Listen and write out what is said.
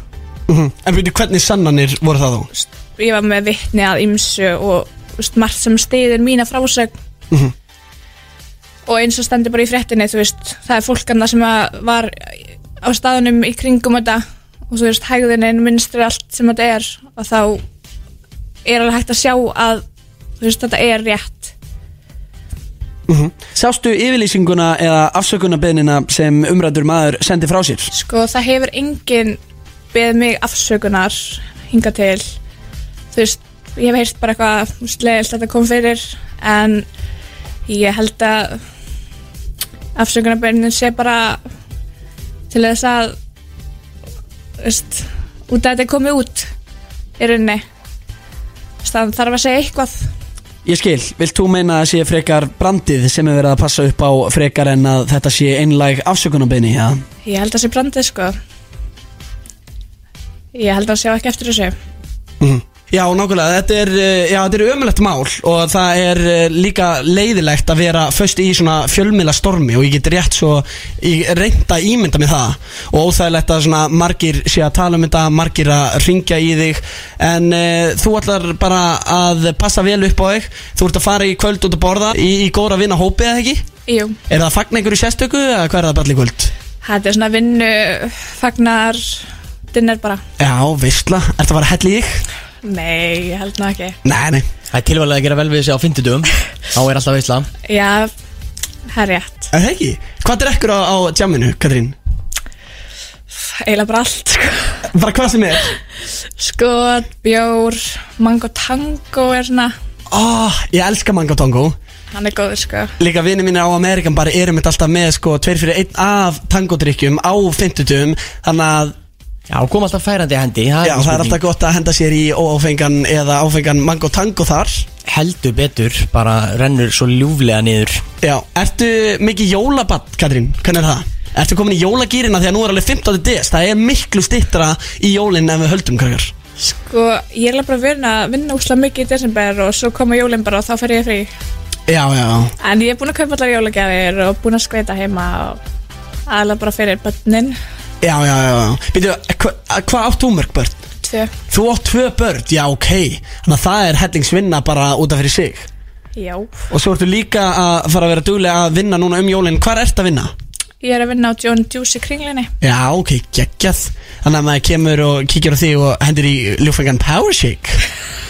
Mhm. En veitu hvernig sannanir voru það þú? ég var með vittni að ymsu og þú veist, margt sem stiðir mína frásögn Mhm. og eins og stendur bara í fréttinni þú veist, það er fólkanda sem að var á staðunum í kringum þetta og þú veist, hægðinin minnstri allt sem þetta er og þá er alveg hægt að sjá að þú veist, þetta er rétt Sástu yfirlýsinguna eða afsökunarbeðnina sem umræður maður sendi frá sér? sko það hefur enginn beðið mig afsökunar hinga til þú veist, ég hef heyrt bara eitthvað þú veist, leiðilegt að þetta kom fyrir en ég held að afsökunarbyrnin sé bara til þess að þú veist, út að þetta er komið út í rauninni Þú veist, það þarf að segja eitthvað Ég skil, vilt þú meina að það sé frekar brandið sem er verið að passa upp á frekar en að þetta sé einlæg afsökunarbeini, já? ég held að sé brandið sko ég held að sjá ekki eftir þessu Mm. Já, nákvæmlega, þetta er, eh, já, þetta er ömulegt mál og það er eh, líka leiðilegt að vera föst í svona fjölmiðla stormi og ég get rétt svo ég reynda að ímynda mig það og óþægilegt að svona margir sé að tala um þetta, margir að ringja í þig en uh, þú ætlar bara að passa vel upp á þig þú ert að fara í kvöld út að borða í, í góðra vinna hópi eða ekki? Jú, Er það að fagna einhverju sérstöku eða hvað er það bara í kvöld? þetta er svona vinnu, fagnar, dinner bara. Já, veistla, ert það bara að hella í þig? Nei, ég held nú ekki. Nei, nei Það er tilvægilega að gera vel við þessi á fyndidum Þá er alltaf veisla Já, það er rétt. Er það ekki? Hvað drekkur á, á jamminu, Katrín? Eiginlega bara allt, sko. Bara hvað sem er? Skot, bjór, mango tango er svona, Oh, ég elska Mango Tango hann er góður, sko. Líka vinni mínir á Amerikan bara erum þetta alltaf með sko Tveir fyrir einn af tangodrykkjum á fyndutum Þannig að Já, kom alltaf færandi í hendi já, það er alltaf gott að henda sér í óáfengan eða áfengan Mango Tango þar Heldur betur, bara rennur svo ljúflega niður Já, ertu mikið jólabatt, Katrín? Hvernig er það? Ertu komin í jólagýrina því að nú er alveg 15. des Það er miklu stittra í jólinn en við höldum, krakkar Sko, ég er eiginlega bara vinna, vinna úslega mikið í desember og svo koma jólinn bara og þá fer ég frí. Já, já, já En ég er búin að kaupa allar jólagjafir og búin að skveita heima og aðalega bara fyrir börnin, Já, já, já, já Býtu, hva- hvað átt þú mörg börn? tvö. Þú átt tvö börn, já, ok Þannig að það er hellingsvinna bara út af fyrir sig Já. Og svo ertu líka að fara að vera duglega að vinna núna um jólinn Hvar ertu að vinna? Ég er að vinna á John Juice í kringlinni. Já, ok, geggjað Þannig að maður kemur og kíkir á þig og hendur í ljúfengan Power Shake